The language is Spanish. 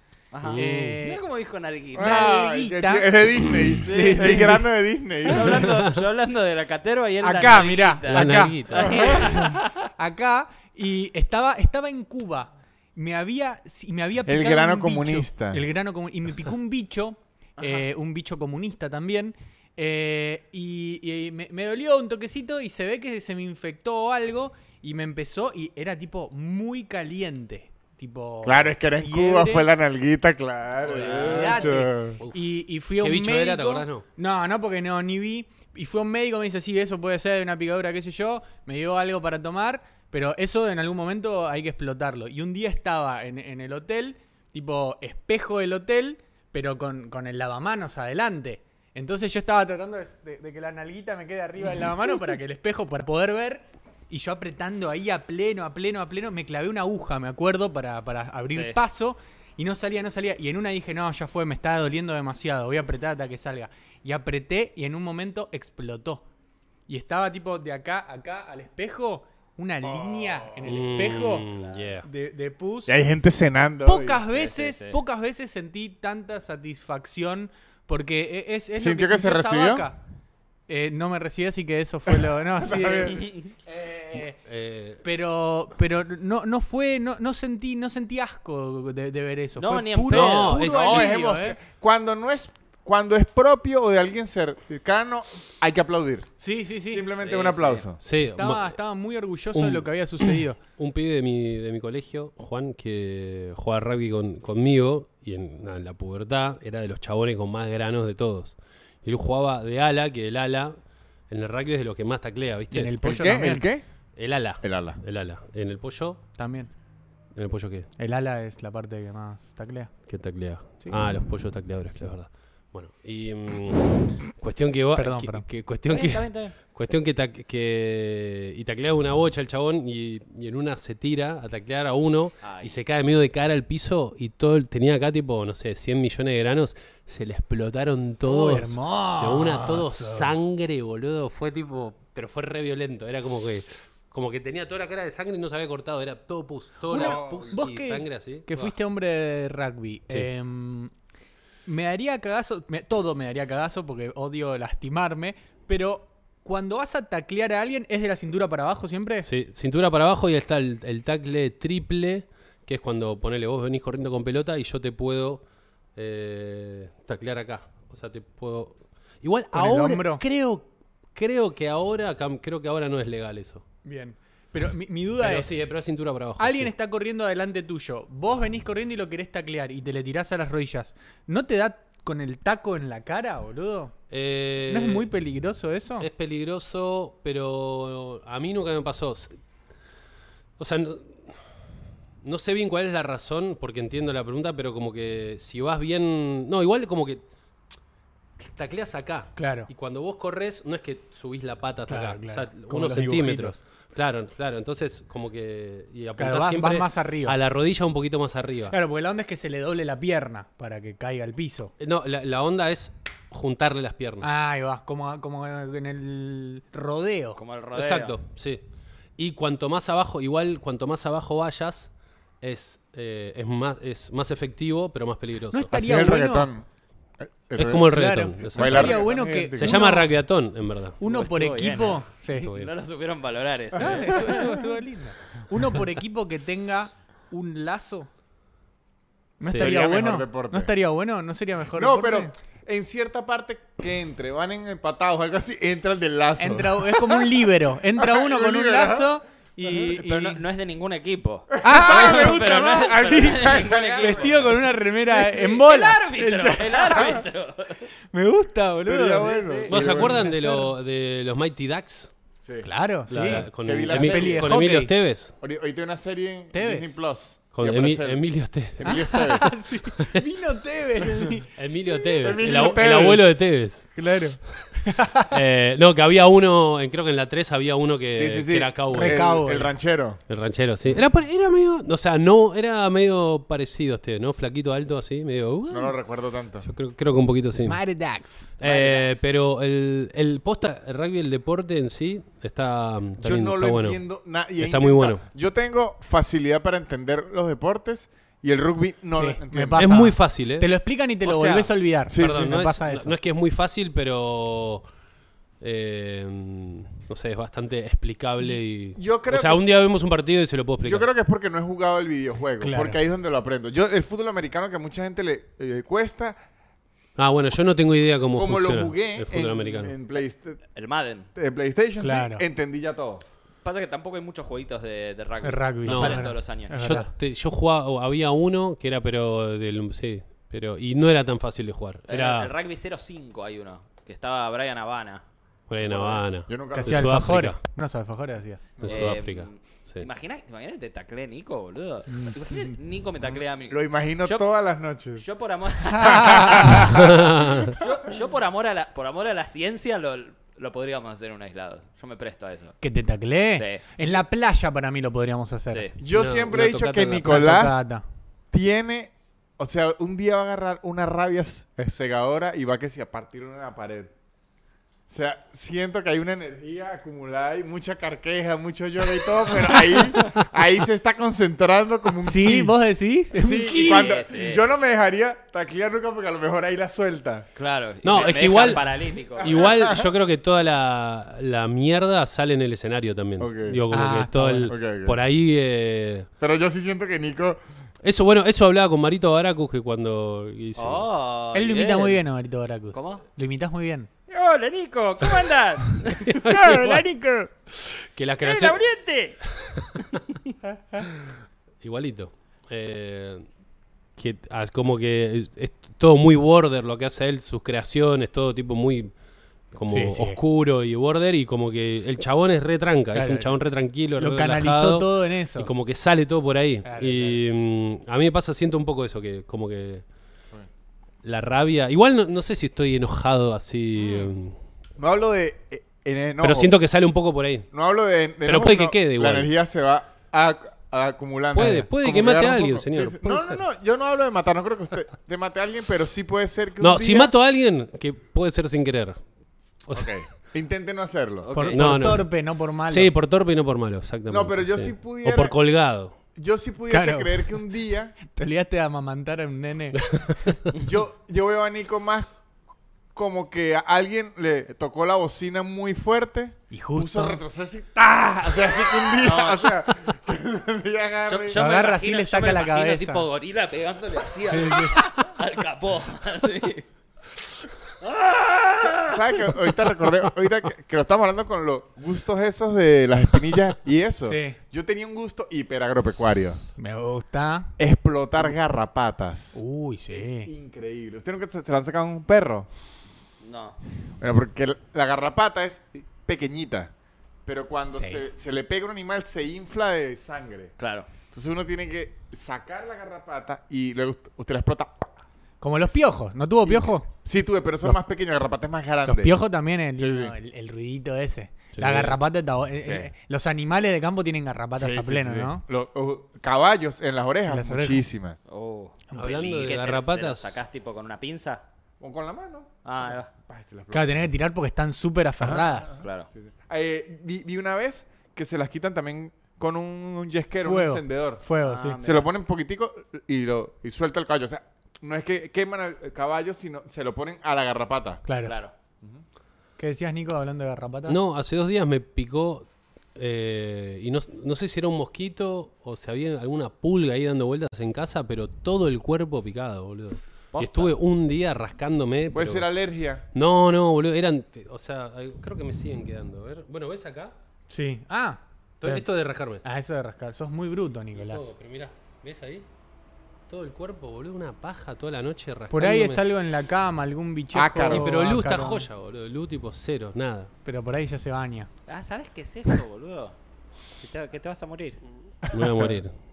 Ajá. Eh, Mira cómo dijo Nalguita. Ay, que Nalguita. es de Disney. Sí, es sí, el sí. grano de Disney. Yo hablando, yo hablando de la caterva y él la Acá, nalguita. mirá. La acá. nalguita. acá y estaba, estaba en Cuba. Me había, si- me había picado grano un bicho. comunista. el grano comu- Y me picó un bicho, eh, un bicho comunista también. eh, y y me, me dolió un toquecito y se ve que se me infectó o algo y me empezó y era tipo muy caliente. tipo. Claro, es que era en Cuba, fiebre. fue la nalguita, claro. Olvídate. bicho. Y, y fui a ¿Qué un bicho médico. era? ¿Te acordás? No. no, no, porque no, ni vi. Y fue a un médico, me dice, sí, eso puede ser de una picadura, qué sé yo. Me dio algo para tomar, pero eso en algún momento hay que explotarlo. Y un día estaba en, en el hotel, tipo espejo del hotel, pero con, con el lavamanos adelante. Entonces yo estaba tratando de, de- de que la nalguita me quede arriba del lavamanos para que el espejo, para poder ver. Y yo apretando ahí a pleno, a pleno, a pleno, me clavé una aguja, me acuerdo, para, para abrir Sí. paso paso, y no salía, no salía. Y en una dije, no, ya fue, me está doliendo demasiado, voy a apretar hasta que salga. Y apreté y en un momento explotó. Y estaba tipo de acá, acá al espejo, una línea en el espejo Mm, yeah. de, de pus. Oh. Y hay gente cenando. Pocas y- veces, sí, sí. pocas veces sentí tanta satisfacción porque e- es, es lo ¿Sintió que se sintió esa recibió? vaca. Eh, no me recibí, así que eso fue lo... No, sí, bien. eh, Eh, pero, pero no, no fue, no, no sentí, no sentí asco de, de ver eso. No, Fue ni en puro- pedo. puro Es- No, es alivio, emoción. ¿eh? Cuando no es cuando es propio o de alguien cercano, hay que aplaudir. Sí, sí, sí. Simplemente Sí, un aplauso. sí, Estaba, mo- estaba muy orgulloso de un- lo que había sucedido. un pibe de mi, de mi colegio, Juan, que jugaba rugby con- conmigo y en, nada, en la pubertad era de los chabones con más granos de todos. Y él jugaba de ala, que el ala en el rugby es de los que más taclea, ¿viste? Y en el ¿El pollo qué? también. ¿El qué? El ala. El ala. El ala. En el pollo. También. ¿En el pollo qué? El ala es la parte que más taclea. ¿Qué taclea? Sí. Ah, los pollos tacleadores, que es verdad. Bueno, y. mm, cuestión que va. Perdón, que- perdón. que- cuestión que. Está bien, está bien. Cuestión que, tac- que y taclea una bocha el chabón y, y en una se tira a taclear a uno Ay. y se cae medio de cara al piso y todo el- tenía acá tipo, no sé, 100 millones de granos, se le explotaron todos. Oh, hermoso. De una todo sangre, boludo, fue tipo, pero fue re violento, era como que como que tenía toda la cara de sangre y no se había cortado, era todo pus, todo Una- era pus vos y que- sangre así. Que Buah. fuiste hombre de rugby. em, me daría cagazo, me- todo me daría cagazo porque odio lastimarme, pero cuando vas a taclear a alguien, ¿es de la cintura para abajo siempre? Sí, cintura para abajo y ahí está el, el tackle triple, que es cuando ponele vos venís corriendo con pelota y yo te puedo eh, taclear acá. O sea, te puedo. Igual ¿Con el ahora hombro? creo creo que ahora cam- creo que ahora no es legal eso. Bien. Pero mi, mi duda Pero es... sí, eh, pero es cintura para abajo. Alguien sí. está corriendo adelante tuyo. Vos venís corriendo y lo querés taclear y te le tirás a las rodillas. ¿No te da con el taco en la cara, boludo? Eh, ¿No es muy peligroso eso? Es peligroso, pero a mí nunca me pasó. Se- O sea, no, no sé bien cuál es la razón, porque entiendo la pregunta, pero como que si vas bien. No, igual como que tacleas acá. Claro. Y cuando vos corres, no es que subís la pata hasta Claro, acá, claro. o sea, Como unos los centímetros. Claro, claro. Entonces, como que. Y apuntás Claro, vas- siempre vas más arriba. A la rodilla un poquito más arriba. Claro, porque la onda es que se le doble la pierna para que caiga al piso. Ah, Eh, No, la, la onda es juntarle las piernas. Ahí vas, como, como en el rodeo. Como el rodeo. Exacto, sí. Y cuanto más abajo, igual cuanto más abajo vayas, es, eh, es, más, es más efectivo, pero más peligroso. No Así Estaría es el bueno- reggaetón. El Es como el Claro. reggaetón. exacto. Bailar Estaría reggaetón bueno es que- idéntico. Se uno- llama ragbeatón, en verdad. Uno por Estuvo bien, equipo. Sí. ¿eh? Estuvo bien. No lo supieron valorar eso. Ah, estuvo- estuvo- estuvo lindo. Uno por equipo que tenga un lazo. ¿No Sí. estaría Sería mejor bueno? deporte. ¿No estaría bueno? ¿No sería mejor No, deporte? pero en cierta parte que entre, van en empatados, algo así, entra el del lazo. Entra- es como un líbero. Entra uno Un con un líbero, lazo y, Pero y- no, no es de ningún equipo. ¡Ah! me gusta pero no más! es- pero no es de ningún equipo. Vestido con una remera en bolas. El árbitro, el árbitro. Me gusta, boludo. Sería bueno. ¿No Sería se acuerdan bueno. de, lo- de los Mighty Ducks? Sí. Claro, sí. La- la- con que vi la Emi- serie. con Peli de Emilio hockey. Esteves. Hoy, hoy tengo una serie en Teves. Disney Plus. Con Y Emi- aparece el- Emilio Esteves. Emilio Esteves. Sí. Vino Tevez. Emilio Esteves. El, Emilio abu- el Esteves. abuelo de Tevez. claro. Eh, no, que había uno, en- creo que en la 3 había uno que, Sí, sí, sí. que era cowboy. Re- El, Cowboy. el ranchero. El ranchero, sí. Era, pa- era medio, o sea, no, era medio parecido a este, ¿no? Flaquito, alto, así, medio... uh. No lo recuerdo tanto. Yo creo, creo que un poquito sí. Mighty Ducks. Eh, pero el, el posta, el rugby, el deporte en sí, está, está Yo lindo, no está lo bueno. entiendo nada. y he Está muy intentado. bueno. Yo tengo facilidad para entender los deportes y el rugby no Sí, lo me entiendo. pasa. Es muy fácil, ¿eh? Te lo explican y te O lo sea, volvés a olvidar. sí, Perdón, sí, no, me es, pasa no- eso. no es que es muy fácil, pero... eh, no sé, es bastante explicable y... Yo creo o sea, que- un día vemos un partido y se lo puedo explicar. Yo creo que es porque no he jugado el videojuego, Claro. porque ahí es donde lo aprendo. Yo el fútbol americano que a mucha gente le eh, cuesta, Ah, bueno, yo no tengo idea cómo como funciona lo jugué el fútbol en, americano. en Playsta- El Madden. en PlayStation, sí, Claro. entendí ya todo. Pasa que tampoco hay muchos jueguitos de, de rugby. De rugby. No, No. salen No. todos los años. Es Yo, verdad. te- yo jugaba, o había uno que era pero del sí, pero y no era tan fácil de jugar. Eh, El- Era El rugby 05 hay uno, que estaba Brian Habana. por ahí en Habana, Yo nunca Casi- Que lo hacía de Sudáfrica. alfajores. Unos alfajores hacía. en Eh, Sudáfrica. Sí. ¿Te imaginas, ¿Te imaginas que te taclee Nico, boludo? ¿Te imaginas que Nico me taclea a mí? Lo imagino Yo- todas las noches. Yo por amor. yo, yo por amor a la, por amor a la ciencia lo, lo podríamos hacer en un aislado. Yo me presto a eso. Que te tacleé. Sí. En la playa para mí lo podríamos hacer. Sí. Yo Una- siempre una he dicho tocata que en la Nicolás Tocata. tiene. O sea, un día va a agarrar una rabia s- eh, cegadora y va que si a partir una pared. O sea, siento que hay una energía acumulada y mucha carqueja, mucho lloro y todo, pero ahí, ahí se está concentrando como un Sí, ki. vos decís. Es Sí, un y ki. cuando- Sí, sí. Yo no me dejaría taquillar nunca porque a lo mejor ahí la suelta. Claro. No, me- es me que igual- dejan Paralítico. Igual yo creo que toda la, la mierda sale en el escenario también. Ok. Digo, como Ah, que todo está el, bueno. Ok, ok. por ahí eh, Pero yo sí siento que Nico eso bueno, eso hablaba con Marito Baracus que cuando hice- Ah. Oh, Él lo imita muy bien a Marito Baracus. ¿Cómo? Lo imitas muy bien. Hola Nico, ¿cómo andas? Hola, Nico. que las creaciones Oriente! Igualito. Eh, que as- como que es, es todo muy border lo que hace él, sus creaciones, todo tipo muy como Sí, sí. oscuro y border y como que el chabón es re tranca, es Claro, un chabón re tranquilo, Lo re canalizó relajado, todo en eso. y como que sale todo por ahí. Claro, y mm, a mí me pasa siento un poco eso que como que la rabia, igual no, no sé si estoy enojado así, em, No hablo de eh, en enojo. pero siento que sale un poco por ahí. No hablo de, de Pero enojo, puede que sino quede igual. La energía se va a- a- acumulando. Puede, puede Como que mate agarra un a alguien, poco. señor, puede No, no, ser. no. Yo no hablo de matar. No creo que usted te mate a alguien, pero sí puede ser que No, un si día- mato a alguien que puede ser sin querer. O sea, Ok. Intente no hacerlo. Ok. Por, No, por no. torpe, no por malo. Sí, por torpe y no por malo, exactamente. No, pero yo sí. si pudiera- O por colgado. Yo sí pudiese Claro. creer que un día Te olvidaste de amamantar a un nene. yo, yo veo a Nico más como que a alguien le tocó la bocina muy fuerte. Y Puso a justo. retrocederse y ¡tá! O sea, así que un día, No. o sea, que un día agarre. Lo me agarra imagino- así y le yo me saca la imagino cabeza. tipo gorila pegándole así Sí, al, sí. al capó. así. ¿Sabes que Ahorita recordé, ahorita que, que lo estamos hablando con los gustos esos de las espinillas y eso. Sí. Yo tenía un gusto hiperagropecuario. Me gusta. Explotar garrapatas. Uy, sí. Increíble. ¿Usted nunca se, se lo han sacado a un perro? No. Bueno, porque la- la garrapata es pequeñita. Pero cuando Sí. se, se le pega a un animal, se infla de sangre. Claro. Entonces uno tiene que sacar la garrapata y luego ust- usted la explota. Como los piojos. ¿No tuvo piojo? Sí, tuve, pero son Los- más pequeños. La garrapata es más grande. Los piojos también, el, Sí, sí. El, el ruidito ese. Sí. La garrapata. está bu- eh, Sí. eh, los animales de campo tienen garrapatas Sí, a sí, pleno, sí, sí. ¿no? Los, uh, caballos en las orejas, En las orejas. muchísimas. Oh. Hablando ¿Qué de se- se lo garrapatas. sacás tipo con una pinza? O con la mano. Ah, ahí va. Pa, se las Claro, tenés que tirar porque están súper aferradas. Claro. Sí, sí. Eh, vi, vi una vez que se las quitan también con un, un yesquero, Fuego. un encendedor. Fuego, Ah, sí. mira. Se lo ponen poquitico y lo y suelta el caballo. O sea, no es que queman al caballo, sino se lo ponen a la garrapata. Claro. Claro. ¿Qué decías, Nico, hablando de garrapatas? No, hace dos días me picó. eh, y no, no sé si era un mosquito o si había alguna pulga ahí dando vueltas en casa, pero todo el cuerpo picado, boludo. Y estuve un día rascándome. Puede pero- ser alergia. No, no, boludo. Eran. O sea, ay, creo que me siguen quedando. A ver, Bueno, ¿ves acá? Sí. Ah. Todo Bien. Esto de rascarme. Ah, eso de rascar. Sos muy bruto, Nicolás. Todo, pero mirá, ¿ves ahí? Todo el cuerpo, boludo. Una paja toda la noche rascándome. Por ahí es algo en la cama, algún bichaco. Ácaro. Y pero Lu está ácaro. joya, boludo. Lu tipo cero, nada. Pero por ahí ya se baña. Ah, ¿sabes qué es eso, boludo? Que te, que te vas a morir. Me voy a morir.